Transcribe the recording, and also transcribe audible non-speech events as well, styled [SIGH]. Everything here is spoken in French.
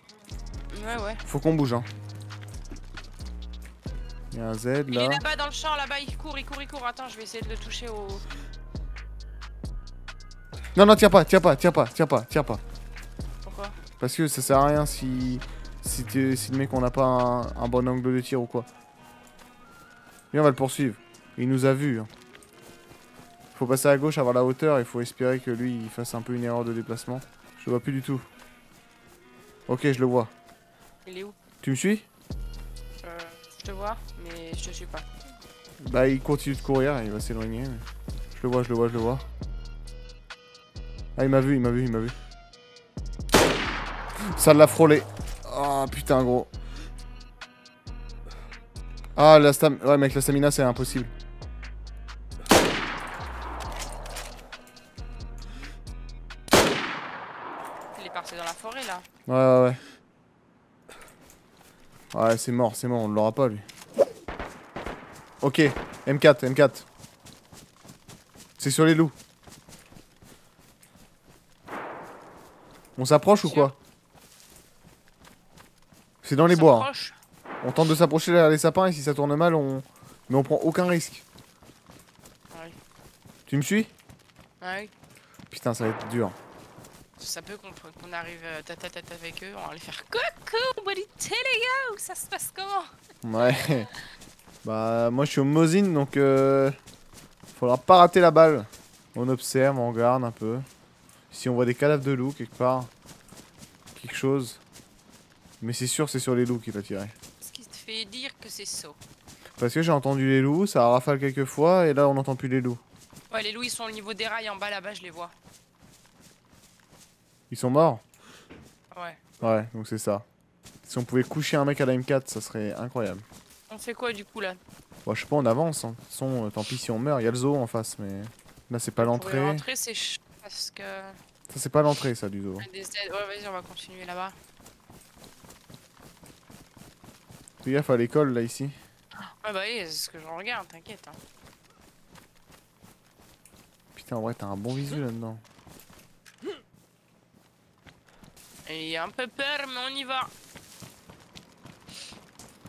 Ouais, ouais. Faut qu'on bouge, hein. Il y a un Z Il là. est là-bas dans le champ, là-bas. Il court, il court, il court. Attends, je vais essayer de le toucher au. Non, non, tiens pas, tiens pas, tiens pas, tiens pas, tiens pas. Pourquoi? Parce que ça sert à rien si. Si, si le mec on n'a pas un, un bon angle de tir ou quoi. Viens, on va le poursuivre. Il nous a vus. hein. Faut passer à gauche, avoir la hauteur, il faut espérer que lui il fasse un peu une erreur de déplacement. Je le vois plus du tout. Ok, je le vois. Il est où? Tu me suis? Euh, Je te vois, mais je te suis pas. Bah, il continue de courir, il va s'éloigner. mais- Je le vois, je le vois, je le vois. Ah, il m'a vu, il m'a vu, il m'a vu. Ça l'a frôlé. Ah, putain, gros. Ah, la stam... Ouais, mec, la stamina, c'est impossible. Il est parti dans la forêt, là. Ouais, ouais, ouais. Ouais, c'est mort, c'est mort, on l'aura pas, lui. Ok, M4, M4. C'est sur les loups. On s'approche ou quoi C'est dans les bois. hein. On tente de s'approcher derrière les sapins et si ça tourne mal, on... Mais on prend aucun risque. Ouais. Tu me suis oui. Putain, ça va être dur. Ça peut qu'on arrive tête à tête avec eux. On va aller faire coucou, bonité les gars. Ça se passe comment Ouais. [LAUGHS] bah, moi je suis au Mosine donc. Euh... Faudra pas rater la balle. On observe, on regarde un peu. Si on voit des cadavres de loups quelque part. Quelque chose. Mais c'est sûr c'est sur les loups qu'il va tirer. Ce qui te fait dire que c'est saut. Parce que j'ai entendu les loups, ça rafale quelques fois et là on n'entend plus les loups. Ouais, les loups ils sont au niveau des rails en bas là-bas, je les vois. Ils sont morts? Ouais. Ouais, donc c'est ça. Si on pouvait coucher un mec à la M4, ça serait incroyable. On fait quoi du coup là? Bon, je sais pas, on avance. Hein. De toute façon, euh, tant pis si on meurt. Il y a le zoo en face, mais là c'est pas l'entrée. rentrer, c'est. Parce que. Ça c'est pas l'entrée, ça du des aides. Ouais, vas-y, on va continuer là-bas. Fais gaffe à l'école là ici. Ouais, bah oui, c'est ce que je regarde, t'inquiète. Hein. Putain, en vrai, t'as un bon visu là-dedans. Il a un peu peur, mais on y va.